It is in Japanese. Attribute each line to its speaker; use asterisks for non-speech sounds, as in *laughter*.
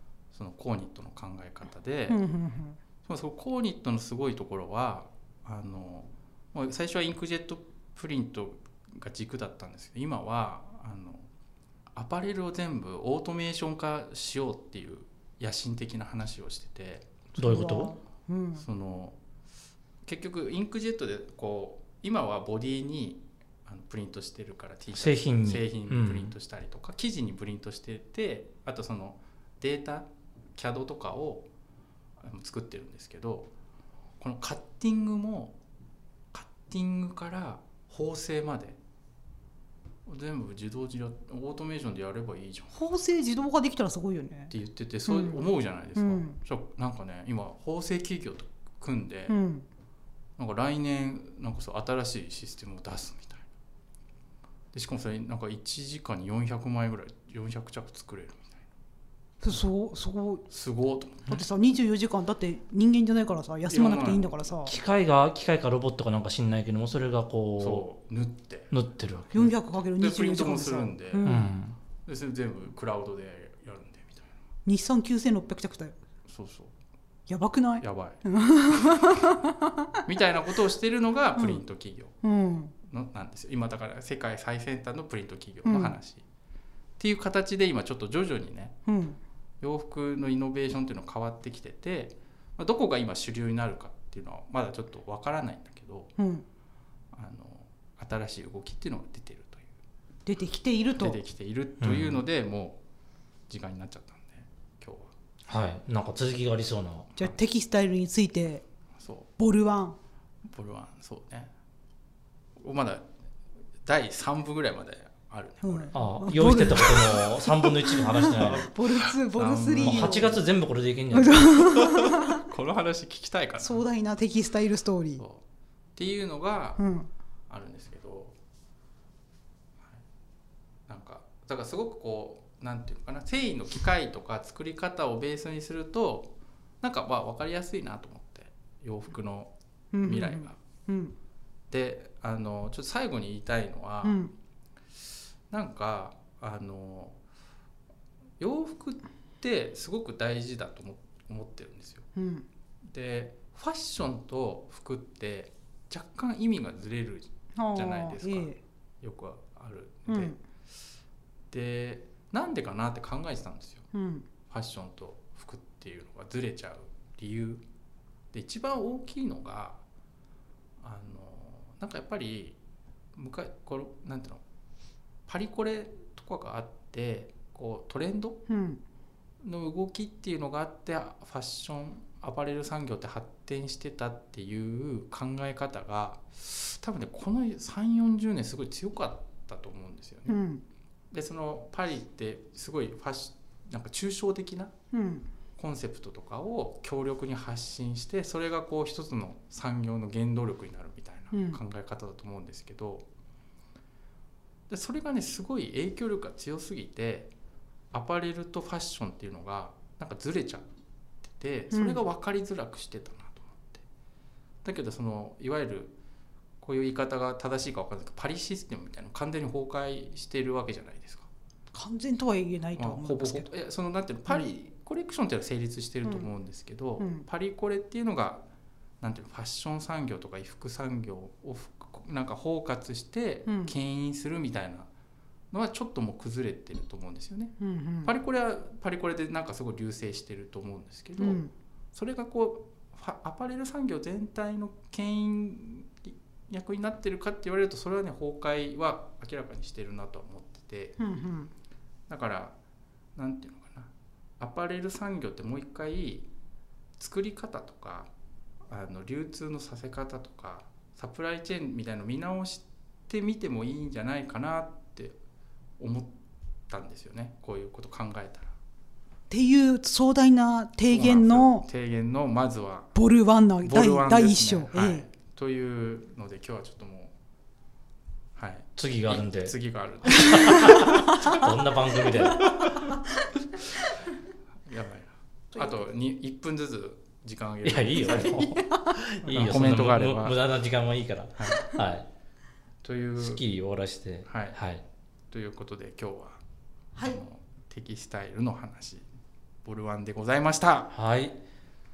Speaker 1: そのコーニットの考え方で、
Speaker 2: うんうんうん
Speaker 1: そうそうコーニットのすごいところはあのまあ最初はインクジェットプリントが軸だったんですけど今はあのアパレルを全部オートメーション化しようっていう野心的な話をしてて、
Speaker 3: どういうこと
Speaker 2: うん
Speaker 1: その結局インクジェットでこう今はボディにあのプリントしてるから T シャツ
Speaker 3: 製品に
Speaker 1: 製品にプリン
Speaker 3: う
Speaker 1: トしたりとか、記事にプリントしててあとそのデータ CAD とかをあの作ってるんですけどこのカッティングもカッティングから縫製まで全部自動自動オートメーションでやればいいじゃんっ
Speaker 2: 縫製自動化できたらすごいよね
Speaker 1: て言っててそう思うじゃないですか。
Speaker 2: うん
Speaker 1: そしたらなんかね今縫製企業と組んで、
Speaker 2: うん
Speaker 1: なんか来年なんかそう新しいシステムを出すみたいなでしかもそれなんか1時間に400枚ぐらい400着作れるみたい
Speaker 2: そそうそこ
Speaker 1: なすごいと思って
Speaker 2: だってさ24時間だって人間じゃないからさ休まなくていいんだからさ
Speaker 3: 機械が機械かロボットかなんか知んないけどもそれがこ
Speaker 1: そう縫って
Speaker 3: う塗ってるわ
Speaker 1: で
Speaker 3: け、
Speaker 1: プリ
Speaker 2: 400×24
Speaker 1: ン
Speaker 2: 時
Speaker 1: ト
Speaker 2: 間
Speaker 1: も
Speaker 2: ですさ
Speaker 1: るんで,、
Speaker 2: うん
Speaker 3: うん
Speaker 1: でそれ全部クラウドでやるんでみたいな
Speaker 2: 日産9600着だよ
Speaker 1: そうそう
Speaker 2: やばくない
Speaker 1: や
Speaker 2: *laughs*
Speaker 1: ばいみたいなことをしてるのがプリント企業
Speaker 2: うん
Speaker 1: のなんですよ今だから世界最先端のプリント企業の話、っていう形で今ちょっと徐々にね
Speaker 2: うん
Speaker 1: 洋服のイノベーションっていうのは変わってきてて、まあ、どこが今主流になるかっていうのはまだちょっとわからないんだけど
Speaker 2: うん
Speaker 1: あの新しい動きっていうのが出てるという
Speaker 2: 出てきていると
Speaker 1: 出てきているというので、もう時間になっちゃったんで今日は
Speaker 3: はいなんか続きがありそうな
Speaker 2: じゃあテキスタイルについて
Speaker 1: そ
Speaker 2: ボルワン
Speaker 1: うボルワンそうねまだ第3部ぐらいまであるねこれ、
Speaker 2: うん
Speaker 3: ああ用意してたことの3分の1も話してないの
Speaker 2: ボルツボルスリ
Speaker 3: もう
Speaker 2: ー
Speaker 3: 8
Speaker 2: の
Speaker 3: 月全部これでいけんじゃない
Speaker 1: この話聞きたいから
Speaker 2: 壮大なテキスタイルストーリー。
Speaker 1: っていうのが
Speaker 2: うん、
Speaker 1: あるんですけど、はいなんかだからすごくこうなんていうのかな繊維の機械とか作り方をベースにするとなんかまあ分かりやすいなと思って洋服の
Speaker 2: うん
Speaker 1: 未来が。。
Speaker 2: うん、
Speaker 1: であのちょっと最後に言いたいのは、
Speaker 2: うん、
Speaker 1: なんかあの洋服ってすごく大事だと思思ってるんですよ。
Speaker 2: うん、
Speaker 1: でファッションと服って若干意味がずれる
Speaker 2: あー
Speaker 1: じゃないですか
Speaker 2: え
Speaker 1: よくある
Speaker 2: え
Speaker 1: ん
Speaker 2: う
Speaker 1: で、
Speaker 2: ん、
Speaker 1: でなんでかなって考えてたんですよ
Speaker 2: うん、
Speaker 1: ファッションと服っていうのがずれちゃう理由で一番大きいのがあのなんかやっぱり昔このなんていうのパリコレとかがあってこうトレンド
Speaker 2: うん、
Speaker 1: の動きっていうのがあってファッションアパレル産業って発展してたっていう考え方が多分ねこの3 4 0年すごい強かったと思うんですよね。
Speaker 2: うん、
Speaker 1: でそのパリってすごいファッシなんか抽象的な
Speaker 2: うん、
Speaker 1: コンセプトとかを強力に発信してそれがこう一つの産業の原動力になるみたい
Speaker 2: うん
Speaker 1: な考え方だと思うんですけど、でそれがねすごい影響力が強すぎてアパレルとファッションっていうのがなんかずれちゃっててそれが分かりづらくしてたなと思って、だけどそのいわゆるこういう言い方が正しいか分かんないけどパリシステムみたいなの完全に崩壊してるわけじゃないですか。
Speaker 2: 完全とは言えないと
Speaker 1: まあ
Speaker 2: は思
Speaker 1: ほ
Speaker 2: うん
Speaker 1: ぼ
Speaker 2: です
Speaker 1: ほ
Speaker 2: けど。
Speaker 1: ぼいやそのなんていうのパリコレクションっていうのは成立してると思うんですけど、
Speaker 2: うんうん
Speaker 1: パリコレっていうのがなんていうのファッション産業とか衣服産業をふなんか包括して
Speaker 2: うん
Speaker 1: 牽引するみたいなのはちょっともう崩れてると思うんですよね。
Speaker 2: うん、うん、
Speaker 1: パリコレはパリコレでなんかすごい流星してると思うんですけど、
Speaker 2: うん、
Speaker 1: それがこうファアパレル産業全体の牽引役になってるかって言われるとそれはね崩壊は明らかにしてるなとは思ってて。
Speaker 2: うん、うん、
Speaker 1: だからなんていうのかなアパレル産業ってもう一回作り方とかあの流通のさせ方とかサプライチェーンみたいなの見直してみてもいいんじゃないかなって思ったんですよねこういうこと考えたら。
Speaker 2: っていう壮大な提言の
Speaker 1: 提言のまずは
Speaker 2: ボルワンナ
Speaker 1: ボ
Speaker 2: 第,、
Speaker 1: ルワン
Speaker 2: 第
Speaker 1: で
Speaker 2: 一
Speaker 1: す
Speaker 2: 章
Speaker 1: ね、。はい
Speaker 2: ええ
Speaker 1: というので今日はちょっともうはい
Speaker 3: 次があるんで
Speaker 1: 次があるんで
Speaker 3: どんな番組で
Speaker 1: やばいなあとに1分ずつ時間あげる
Speaker 3: いやいいよもういいよ
Speaker 1: コメントがあれば
Speaker 3: そんな無無駄な時間はいいからはい
Speaker 1: という
Speaker 3: スッキリ終わらして
Speaker 1: はい
Speaker 3: はい
Speaker 1: ということで今日は
Speaker 2: はい
Speaker 1: あのテキスタイルの話ボルワンでございました
Speaker 3: はい